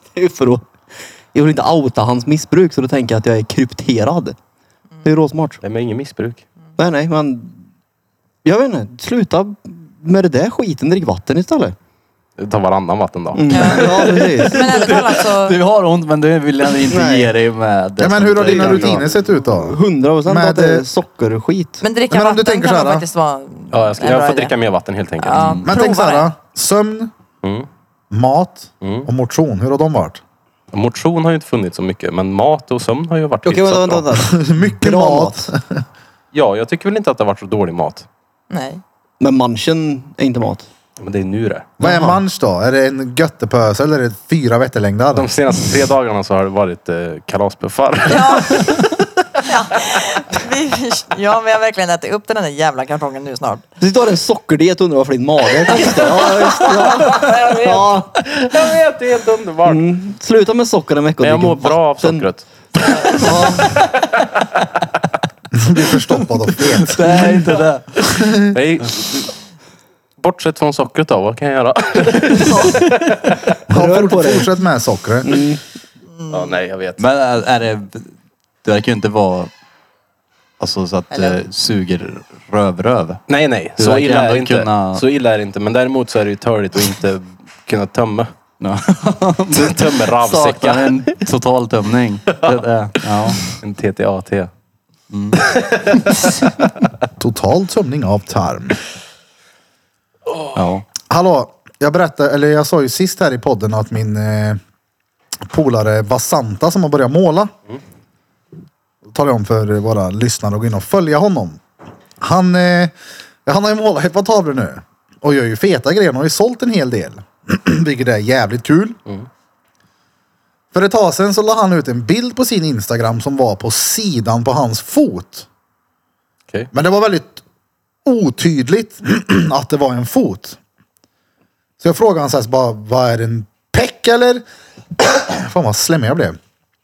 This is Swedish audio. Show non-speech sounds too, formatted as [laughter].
Det är ju för att... Jag vill inte outa hans missbruk så då tänker jag att jag är krypterad. Det är ju råsmart. Nej, men ingen missbruk. Nej, nej, men... Jag vet inte. Sluta med det där skiten. Drick vatten istället. Ta varannan vatten då. Ja, precis. Men ärligt talat så... Du har ont men det vill jag inte Nej. ge dig med. Ja, men hur har dina är rutiner klart. sett ut då? 100 procent Men att det är det- sockerskit. Men dricka Men om du vatten tänker kan så här, nog då? faktiskt vara Ja, jag, ska, en bra jag får idé. dricka mer vatten helt enkelt. Ja, Men prova tänk så här, det. då. sömn Mm. Mat Mm. och motion, hur har de varit? [laughs] Motion har ju inte funnits så mycket, men mat och sömn har ju varit Okej, hyfsat vänta, vänta. bra. vänta. Mycket Bra mat. mat. Ja, jag tycker väl inte att det har varit så dålig mat. Nej. [laughs] Men manchen är inte mat. Men det är nu det. Vad är manch då? Är det en göttepöse eller är det fyra [laughs] De vätterlängder? senaste tre dagarna så har det varit eh, kalaspuffar. Ja. ja. Vi, ja, vi har verkligen ätit upp den där jävla kartongen nu snart. Du tar en sockerdiet och undrar varför din mage är konstig. Ja, just, ja. jag, vet, Ja. [laughs] jag vet, det är helt underbart. Mm. Sluta med socker en vecka och Men jag drick mår bra av vatten. sockret. Ja. De blir förstoppade [laughs] och fet. Det är inte det. Nej. Bortsett från sockret då, vad kan jag göra? Ja, Rör på fort- dig. Mm. fortsätt med sockret. Ja, nej, jag vet. Men är är det... Det verkar ju inte vara... Alltså så att Eller? det suger rövröv. Nej, nej. Du Så verkar illa, är ändå det inte. kunna- så illa är det inte. Men däremot så är det ju törligt att inte kunna tömma. Ja. tömma Saknar ravsäckar. en total tömning. [laughs] Det är det. Ja. En TTAT. Total tömning av tarm. ja. Hallå, jag berättade, eller jag sa ju sist här i podden att min eh, polare Vasanta som har börjat måla. Då talar jag om för våra lyssnare att gå in och följa honom. Han, eh, han har ju målat ett par tavlor nu och gör ju feta grejer. Han har ju sålt en hel del, [clears throat] vilket är jävligt kul. För ett tag sedan så la han ut en bild på sin Instagram som var på sidan på hans fot. Okej. Men det var väldigt otydligt [clears throat] att det var en fot. Så jag frågade honom så här, så bara, vad är det, en peck eller? [clears throat] Fan vad slemmig jag blev.